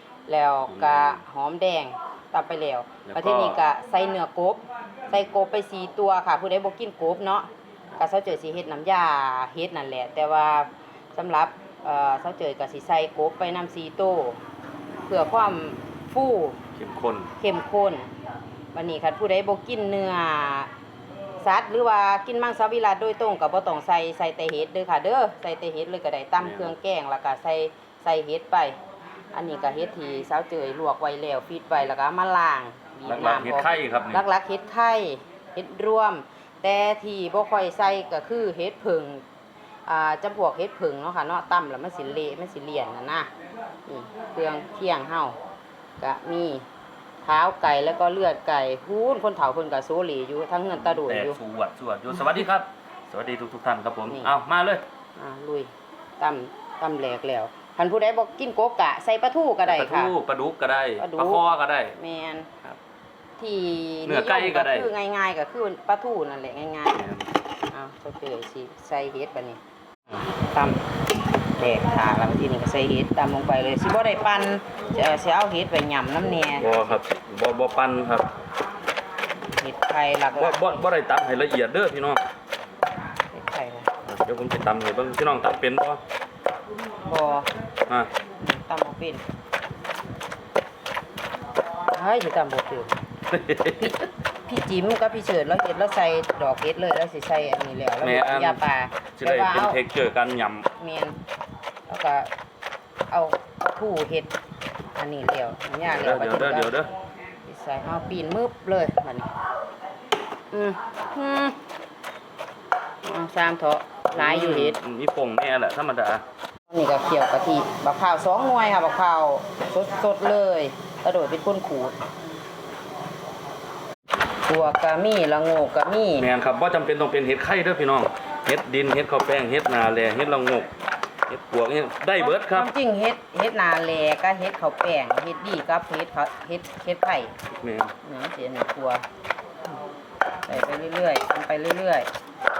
แล้วก็หอมแดงตำไปแล้วแล้วก็ประเทศนี้ก็ใส่เนื้อกบ ใส่กบไปสี่ตัวค่ะ ผู้ใดบ่กินกบเนาะก็เซาเจอสิเฮ็ดน้ำยาเฮ็ดนั่นแหละ แต่ว่าสำหรับเอ่อเซาเจอก็สิใส่กบไปนำ4ตัวเพื่อความฟู เข้มข้นเข้มข้นวันนี้คันผู้ใดบ่กินเนื้อสัตว์หรือว่ากินมังสวิรัตโดยตรงก็บ่ต้องใส่ใส่แต่เห็ดเด้อค่ะ เด้อใส่แต่เห็ดเลยก็ได้ตำเครื่องแกงแล้วก็ใส่ใส่เห็ดไป อันนี้ก็เห็ดที่สาวเจยลวกไว้แล้วฟีดไว้แล้วก็เอามาล้างบีบหลักๆน้ำเห็ดออกไข่ครับนี่หลักๆเห็ดไข่เห็ดรวม แต่ที่บ่ค่อยใส่ก็คือเห็ดผึ่งอ่าจำพวกเห็ดผึ่งเนาะค่ะเนาะตำแล้วมันสิเละมันสิเลี่ยนนะนะนี่เครื่องเคียงเฮาก็มี เท้าไก่แล้วก็เลือดไก่พูนคนเฒ่าเพิ่นก็โซหลีอยู่ทั้งเงินตาโดยแต่อยู่ สวดสวดอยู่สวัสดีครับ สวัสดีทุกทุกๆท่านครับผมนี่ เอามาเลยอ่าลุยตำตำแหลกแล้วคันผู้ใดบ่กินโกกะ ใส่ปลาทูก็ได้ปลาค่ะ ทูปลาดุกก็ได้ปลาดุก ปลาคอก็ได้ แม่นครับที่เนื้อไก่ก็ได้นิยมคือง่ายๆก็คือปลาทูนั่นแหละง่ายๆอ้าวก็เจอสิใส่เห็ดบัดนี้ตำ แดกถาแล้วทีนี้ก็ใส่เห็ดตำลงไปเลยสิบ่ได้ปั่นจะสิเอาเห็ดไปยำน้ำแหน่บ่ครับบ่บ่ปั้นครับเห็ดไข่หลักบ่บ่บ่ได้ตำให้ละเอียดเด้อพี่น้องเห็ดไข่นะเดี๋ยวผมจะตำให้เบิ่งพี่น้องตำเป็นบ่บ่อะตำบ่เป็นเฮ้ยสิตำบ่เป็นพี่จิ๋มกับพี่เฉิดแล้วเห็ดแล้วใส่ดอกเห็ดเลยแล้วสิใส่อันนี้แล้วแล้วแม่อันยาปลาสิได้เป็นเอาเทคเจอร์การยเมียนแล้ว ก็เอาผู้เห็ดอันนี้เดียวอันนี้ำเดีเดี๋ยยววเดี๋ยวเด้อเดี๋ยวเด้อใส่เอาปีนมืบเลยมันนี้อืมอืมเอาสามเถาะหลายอยู่เห็ดมมีป่งแน่แหละธรรมดานี่ก็เคี่ยวกะทิบักข้าวสองหน่วยค่ะบักข้าวสดสดๆเลยกระโดดเป็นก้นขูดตัวกะมี่ละโงกกะมี่แม่นครับบ่จำเป็นต้องเป็นเห็ดไข่เด้อพี่น้องเห็ดดินเห็ดข้าวแป้งเห็ดนาแลเห็ดละงก เห็ดปวกเห็ดได้เบิดครับวามจริงเฮ็ดเฮ็ดนาแลก็เฮ็ดข้าวแป้งเฮ็ดดีกับเฮ็ดเขาเฮ็ดเฮ็ดไผ่แม่นเนื้อเสียหนึ่งตัวใส่ไปเรื่อยๆทำไปเรื่อย